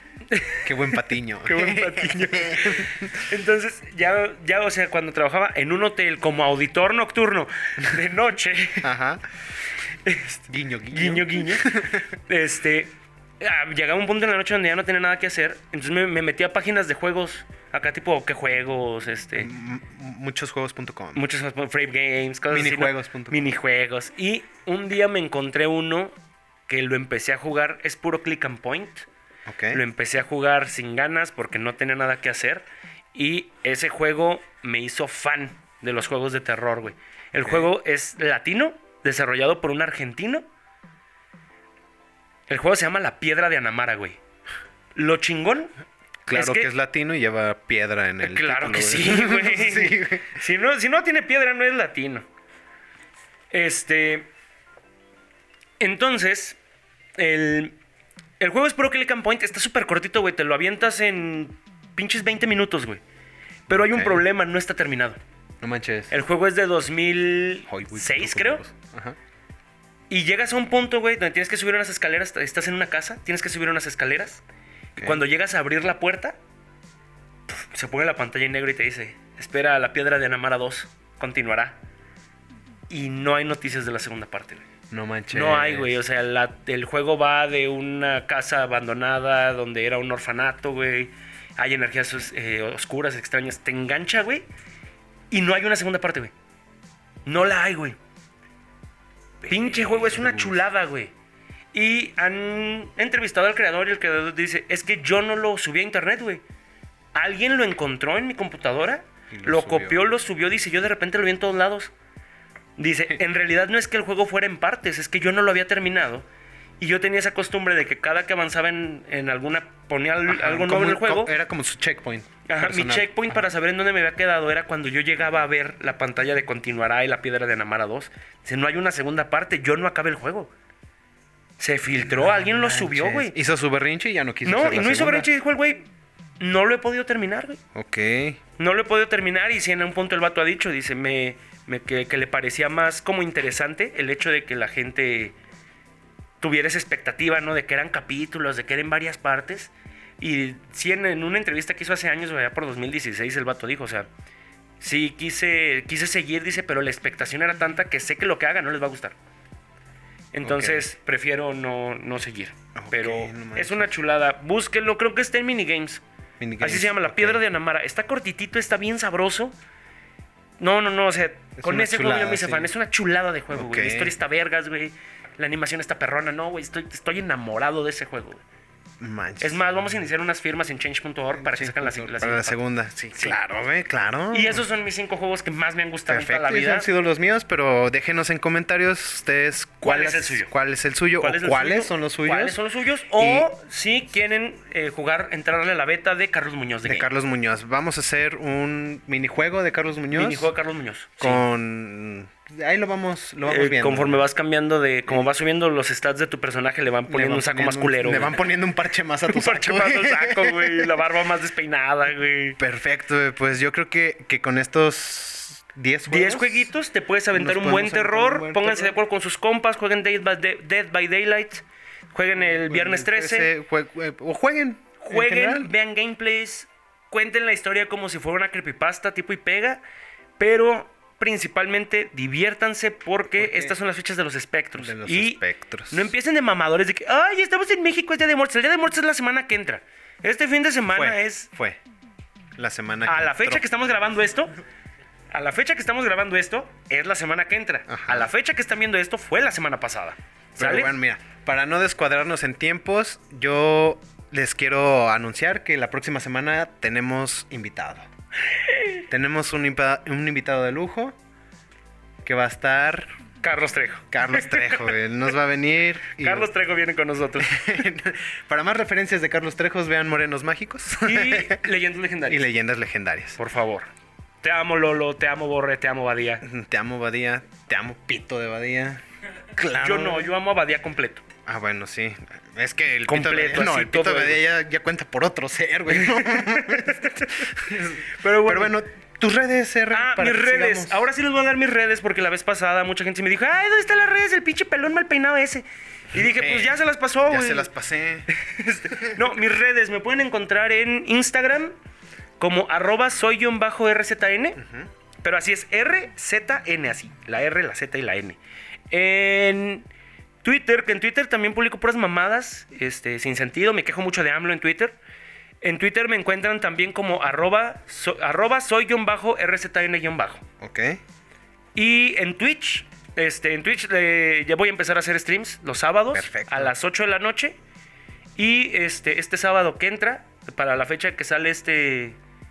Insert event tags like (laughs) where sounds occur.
Qué buen patiño. Qué buen patiño. Entonces, ya, ya, o sea, cuando trabajaba en un hotel como auditor nocturno de noche, (laughs) Ajá. Guiño, guiño. Este, guiño, guiño, este, ah, llegaba un punto en la noche donde ya no tenía nada que hacer, entonces me, me metía a páginas de juegos, acá tipo, ¿qué juegos? Este, M- Muchosjuegos.com. muchos más, frame games, cosas así, ¿no? Minijuegos.com. Minijuegos. Y un día me encontré uno que lo empecé a jugar, es puro click and point. ok. Lo em-, empecé a jugar sin ganas porque no tenía nada que hacer. Y ese juego me hizo fan de los juegos de terror, güey. El Ok. juego es latino, desarrollado por un argentino. El juego se llama La Piedra de Anamara, güey. Lo chingón. Claro que... que- Eh, es latino y lleva piedra en el. Claro título, que (laughs) sí, güey. Sí, güey. si, no, si no tiene piedra, no es latino. Este. Entonces, el, el juego es puro click and point. Está súper cortito, güey. Te lo avientas en pinches 20 minutos, güey. Pero hay un Ok. problema, no está terminado. No manches. El juego es de Ay, güey, 2006, qué creo. locos. Ajá. Y llegas a un punto, güey, donde tienes que subir unas escaleras. Estás en una casa, tienes que subir unas escaleras. Y Ok. cuando llegas a abrir la puerta, pf, se pone la pantalla en negro y te dice: Espera a la piedra de Anamara 2, continuará. Y no hay noticias de la segunda parte, güey. No manches. No hay, güey. O sea, la- el juego va de una casa abandonada donde era un orfanato, güey. Hay energías os- eh, oscuras, extrañas. Te engancha, güey. Y no hay una segunda parte, güey. No la hay, güey. Pinche juego, es una chulada, güey. Y han entrevistado al creador y el creador dice, es que yo no lo subí a internet, güey. Alguien lo encontró en mi computadora, Y lo lo subió. copió, lo subió, dice, yo de repente lo vi en todos lados. Dice, en realidad no es que el juego fuera en partes, es que yo no lo había terminado. Y yo tenía esa costumbre de que cada que avanzaba en, en alguna, ponía al- Ajá, algo como nuevo en el un- juego. co- Era como su checkpoint. Ajá, mi personal. checkpoint para saber en dónde me había quedado era cuando yo llegaba a ver la pantalla de Continuará y la piedra de Namara 2. Dice, no hay una segunda parte, yo no acabé el juego. Se filtró, alguien lo subió, Manches. güey. Hizo su berrinche y ya no quiso. No, hacer y la no hizo segunda. brecha y dijo el güey, no lo he podido terminar, güey. Ok. No lo he podido terminar y si en un punto el vato ha dicho, dice, me, me- que, que le parecía más como interesante el hecho de que la gente tuviera esa expectativa, ¿no? De que eran capítulos, de que eran varias partes. Y sí, en, en una entrevista que hizo hace años, allá por 2016, el vato dijo, o sea, sí, quise, quise seguir, dice, pero la expectación era tanta que sé que lo que haga no les va a gustar. Entonces, prefiero no, no seguir. Ok, pero no manches. es una chulada. Búsquenlo, creo que está en minigames. Minigames, Así se llama, la ok. piedra de Anamara. Está cortitito, está bien sabroso. No, no, no, o sea, Es con una ese chulada, juego yo me hice sí. fan. Es una chulada de juego, güey. La Ok. historia está vergas, güey. La animación está perrona, no, güey. Estoy, estoy enamorado de ese juego. güey. Manches. Es más, vamos a iniciar unas firmas en change.org para que saquen la, la Para siguiente la parte. segunda. Sí, Sí. claro, güey, claro. Y esos son mis cinco juegos que más me han gustado en toda Perfecto, la esos vida. han sido los míos, pero déjenos en comentarios ustedes ¿Cuál cuál es el suyo? ¿Cuál es el suyo? ¿Cuál o es el ¿Cuáles suyo? son los suyos? ¿Cuáles son los suyos? O si quieren eh, jugar, entrarle a la beta de Carlos Muñoz. de De, Game. Carlos Muñoz. Vamos a hacer un minijuego de Carlos Muñoz. Minijuego de Carlos Muñoz. sí. con ahí lo vamos lo vamos Eh, viendo. Eh. Conforme vas cambiando de. Como vas subiendo los stats de tu personaje, le van Le poniendo van un saco más poniendo culero. Le güey. van poniendo un parche (laughs) más a tu un parche saco. más al (laughs) saco, güey. La barba más despeinada, güey. Perfecto, güey, pues yo creo que, que con estos 10 juegos 10 jueguitos, te puedes aventar Pues, Nos un buen podemos aventar terror. un buen Pónganse terror. de acuerdo con sus compas. Jueguen Dead by, Day- Dead by Daylight. Jueguen el güey, viernes 13. Pues, jue- jue- o jueguen. en Jueguen, general. vean gameplays. cuenten la historia como si fuera una creepypasta tipo y pega, pero principalmente diviértanse porque Porque- estas son las fechas de los espectros. De los y espectros. No empiecen de mamadores de que, ay, estamos en México, es Día de Muertos. El Día de Muertos es la semana que entra. Este fin de semana fue, es fue. La semana a la fecha entró. que estamos grabando esto, a la fecha que estamos grabando esto, es la semana que entra. Ajá. A la fecha que están viendo esto, fue la semana pasada. Pero ¿Sale? bueno, mira, para no descuadrarnos en tiempos, yo les quiero anunciar que la próxima semana tenemos (laughs) invitado. tenemos un, impa- un invitado de lujo que va a estar Carlos Trejo. Carlos Trejo. Él nos va a venir. y- Carlos Trejo viene con nosotros. (laughs) para más referencias de Carlos Trejos, vean Morenos Mágicos Y leyendas (laughs) y legendarias. leyendas legendarias. Por favor. Te amo Lolo, te amo Borre, te amo Badía. Te amo, Badía. Te amo, Pito de Badía. Claro. Yo no, yo amo a Badía completo. Ah, bueno, sí. Es que el Completo, pito de Badía- no, así, el pito todo, de Badía ya, ya cuenta por otro ser, güey. (laughs) ¿no? Pero Pero bueno, tus redes, R, Ah, para mis que redes. sigamos. Ahora sí les voy a dar mis redes porque la vez pasada mucha gente me dijo, ay, ¿dónde están las redes? El pinche pelón mal peinado ese. Y dije, Eh, pues ya se las pasó, ya güey. se las pasé. Este, no, mis redes me pueden encontrar en Instagram como arroba soy-rzn, pero así es RZN, así, la R, la Z y la N. En Twitter, que en Twitter también publico puras mamadas, este, sin sentido, me quejo mucho de AMLO en Twitter. En Twitter me encuentran también como arroba, so- arroba soy-rzn-bajo. ok. Y en Twitch, este, en Twitch eh, ya voy a empezar a hacer streams los sábados Perfecto. a las 8 de la noche. Y este, este sábado que entra, para la fecha que sale este,